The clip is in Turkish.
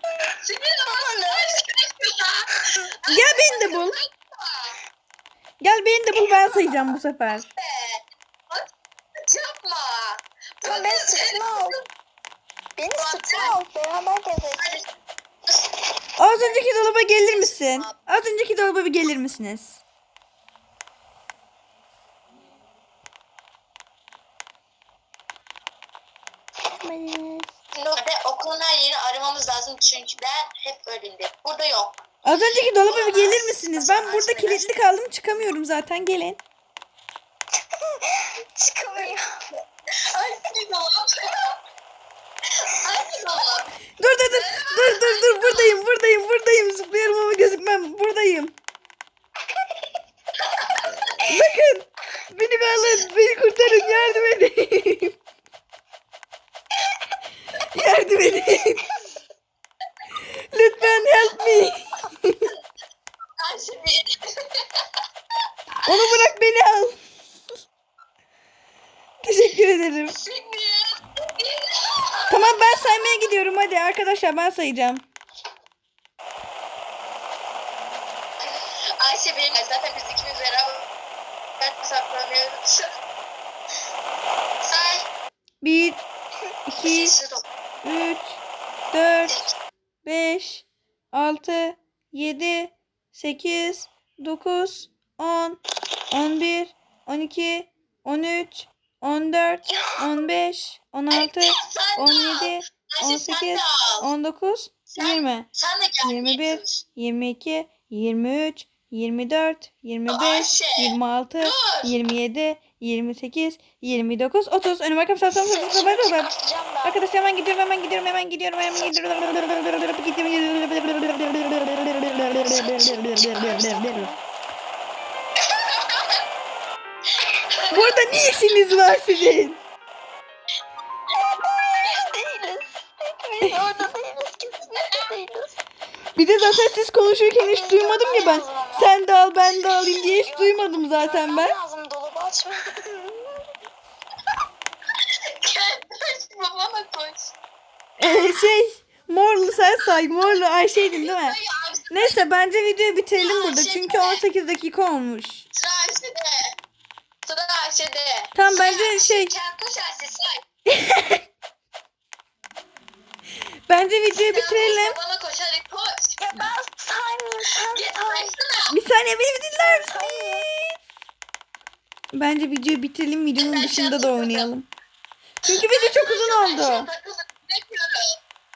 Sinir bastım. Gel beni de bul. Gel beni de bul ben sayacağım bu sefer. Yapma. Ya beni sıkma. Beni sıkma. Beraber gezeceğiz. Az önceki dolaba gelir misin? Az önceki dolaba bir gelir misiniz? Ve okulun her yerini aramamız lazım çünkü ben hep önünde. Burada yok. Az önceki dolaba bir gelir misiniz? Ben burada kilitli kaldım çıkamıyorum zaten gelin. Çıkamıyor. Ay dolap. Ay dolap. Dur dur dur. Dur dur dur buradayım buradayım buradayım. Zıplıyorum ama gözükmem. Buradayım. Bakın. Beni bir alın. Beni kurtarın. Yardım edin. yardım edin. Lütfen help me. Ayşe bir. Onu bırak beni al. Teşekkür ederim. Seni. Tamam ben saymaya gidiyorum hadi arkadaşlar ben sayacağım. Ayşe benim zaten biz ikimiz beraber saklanıyoruz. Say. 1, 2, Sessiz ol. 3, 4, 5, 6, 7, 8, 9, 10, 11, 12, 13, 14, 15, 16, Sen de al. 17, Ayşe sen 18, de al. 19, Sen- 20, Sen de gel. 21, 22, 23, 24, 25, Ayşe, 26, dur. 27, 28, 29, 30. Önüme sağ sağ sağ. Çıkacağım ben. Arkadaşlar hemen gidiyorum hemen gidiyorum hemen gidiyorum hemen gidiyorum. Burada ne işiniz var sizin? Bir de zaten siz konuşurken hiç duymadım ya ben. Sen de al ben de alayım diye hiç duymadım zaten ben. Lazım dolabı açma. Babana koş. Ee, şey Morlu sen say. Morlu Ayşe'ydin değil mi? Neyse bence videoyu bitirelim burada. Çünkü 18 dakika olmuş. Sıra Ayşe'de. Sıra Ayşe'de. Tamam, bence şey- koş Ayşe say. Bence videoyu bitirelim. koş, Babana koş. Ya ben saymayayım. Sen Git say. saysana. Bir saniye beni dinler misiniz? Bence videoyu bitirelim. Videonun dışında da oynayalım. Çünkü video çok uzun oldu. Bekliyorum.